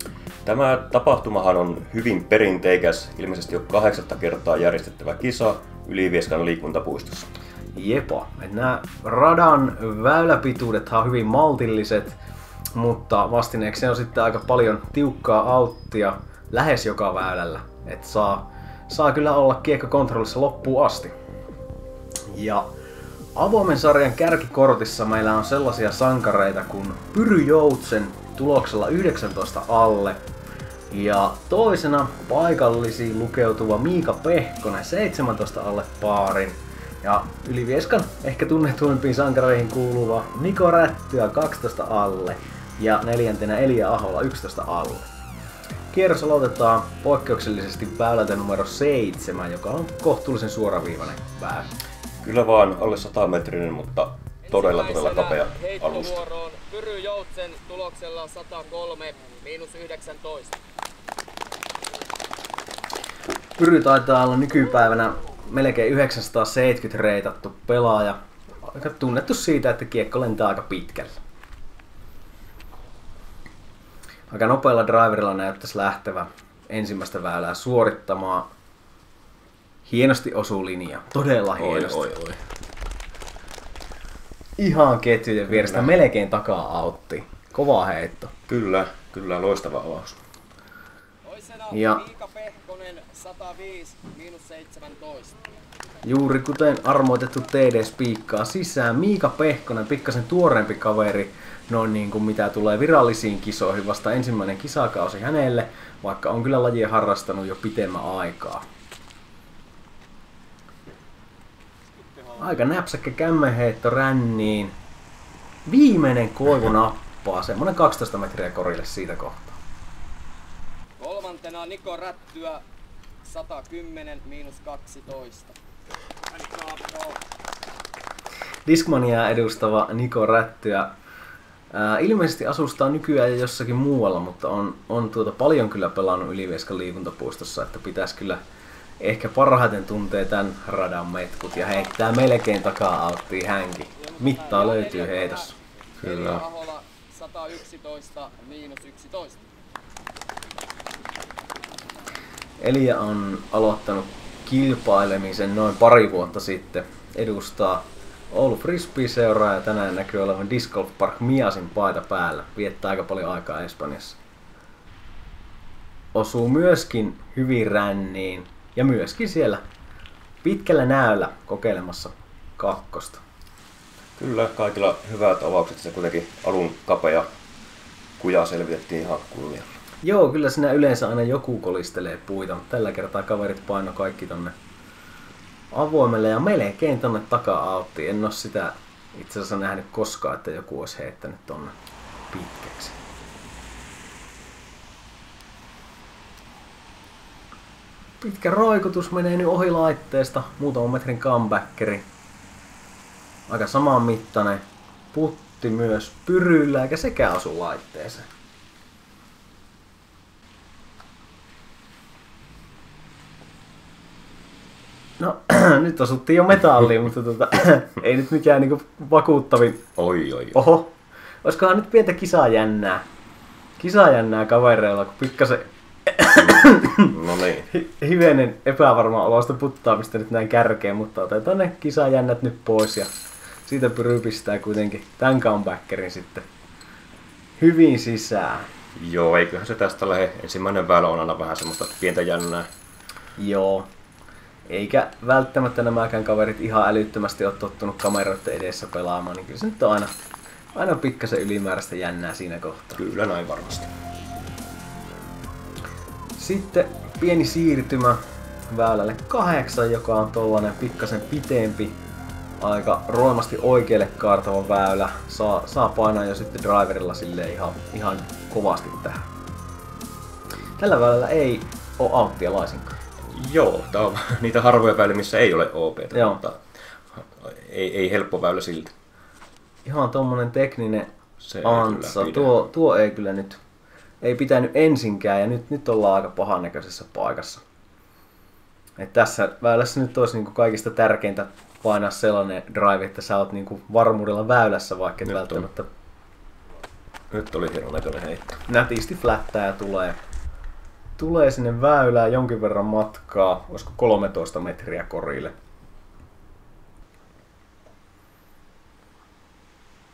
Tämä tapahtumahan on hyvin perinteikäs, ilmeisesti jo kahdeksatta kertaa järjestettävä kisa Ylivieskan liikuntapuistossa. Jepa. Nämä radan väyläpituudet on hyvin maltilliset, mutta vastineeksi on sitten aika paljon tiukkaa auttia lähes joka väylällä. Että saa, saa kyllä olla kiekko kontrollissa loppuun asti. Ja avoimen sarjan kärkikortissa meillä on sellaisia sankareita kuin Pyry Joutsen tuloksella 19 alle. Ja toisena paikallisiin lukeutuva Miika Pehkonen 17 alle paarin. Ja Ylivieskan ehkä tunnetuimpiin sankareihin kuuluva Niko Rättyä 12 alle ja neljäntenä Elia Ahola 11 alle. Kierros aloitetaan poikkeuksellisesti väylältä numero 7, joka on kohtuullisen suoraviivainen väylä. Kyllä vaan alle 100 metrinen, mutta todella todella kapea alusta. Pyry Joutsen tuloksella 103 miinus 19. Pyry taitaa olla nykypäivänä melkein 970 reitattu pelaaja. Aika tunnettu siitä, että kiekko lentää aika pitkällä. Aika nopealla driverilla näyttäisi lähtevä ensimmäistä väylää suorittamaan. Hienosti osuu linja. Todella hienosti. Oi, oi, oi. Ihan ketjujen vierestä melkein takaa autti. Kova heitto. Kyllä, kyllä loistava avaus. Ja. Miika Pehkonen 105 miinus 17. Juuri kuten armoitettu TD spiikkaa sisään, Miika Pehkonen, pikkasen tuoreempi kaveri, noin niin kuin mitä tulee virallisiin kisoihin, vasta ensimmäinen kisakausi hänelle, vaikka on kyllä lajia harrastanut jo pitemmän aikaa. Aika näpsäkkä kämmenheitto ränniin. Viimeinen koivu nappaa, semmonen 12 metriä korille siitä kohtaa. Kolmantena Niko Rättyä 110 miinus 12. Discmaniaa edustava Niko Rättyä ää, ilmeisesti asustaa nykyään jo jossakin muualla, mutta on, on tuota paljon kyllä pelannut Ylivieskan liikuntapuistossa, että pitäisi kyllä ehkä parhaiten tuntee tämän radan metkut ja heittää melkein takaa auttiin hänkin. Mittaa löytyy heitossa. Kyllä. Elia Ahola 111 miinus 11. Elia on aloittanut kilpailemisen noin pari vuotta sitten. Edustaa Oulu Frisbee-seuraa ja tänään näkyy olevan Disc Golf Park Miasin paita päällä. Viettää aika paljon aikaa Espanjassa. Osuu myöskin hyvin ränniin ja myöskin siellä pitkällä näöllä kokeilemassa kakkosta. Kyllä, kaikilla hyvät avaukset. Se kuitenkin alun kapea kuja selvitettiin ihan kunnia. Joo, kyllä siinä yleensä aina joku kolistelee puita, mutta tällä kertaa kaverit paino kaikki tonne avoimelle ja melkein tonne taka-auttiin. En oo sitä itse asiassa nähnyt koskaan, että joku olisi heittänyt tonne pitkäksi. Pitkä roikutus menee nyt ohi laitteesta, muutaman metrin comebackeri. Aika saman mittainen putti myös pyryllä, eikä sekään osu laitteeseen. No, nyt osuttiin jo metalliin, mutta tota, ei nyt mikään niinku vakuuttavin. Oi, oi, oi. Oho, olisikohan nyt pientä kisajännää? Kisajännää kavereilla, kun pikkasen No niin. hi- hivenen epävarma olosta puttaamista nyt näin kärkeen, mutta otetaan ne kisajännät nyt pois ja siitä pyry pistää kuitenkin tämän comebackerin sitten hyvin sisään. Joo, eiköhän se tästä lähde. Ensimmäinen väylä on aina vähän semmoista pientä jännää. Joo. Eikä välttämättä nämäkään kaverit ihan älyttömästi ole tottunut kameroiden edessä pelaamaan, niin kyllä se nyt on aina, aina pikkasen ylimääräistä jännää siinä kohtaa. Kyllä näin varmasti. Sitten pieni siirtymä väylälle kahdeksan, joka on tollanen pikkasen pitempi, aika roimasti oikealle kaartava väylä. Saa, saa painaa jo sitten driverilla sille ihan, ihan kovasti tähän. Tällä väylällä ei ole auttia laisinkaan. Joo, tää on niitä harvoja väyliä, missä ei ole OP, mutta ei, ei helppo väylä silti. Ihan tommonen tekninen Se Antsa, tuo, tuo ei kyllä nyt, ei pitänyt ensinkään ja nyt, nyt ollaan aika pahan näköisessä paikassa. Et tässä väylässä nyt olisi niinku kaikista tärkeintä painaa sellainen drive, että sä oot niinku varmuudella väylässä, vaikka et Nyt on. välttämättä Nyt oli hienon näköinen heitto. nätisti flättää ja tulee, tulee sinne väylään jonkin verran matkaa, olisiko 13 metriä korille.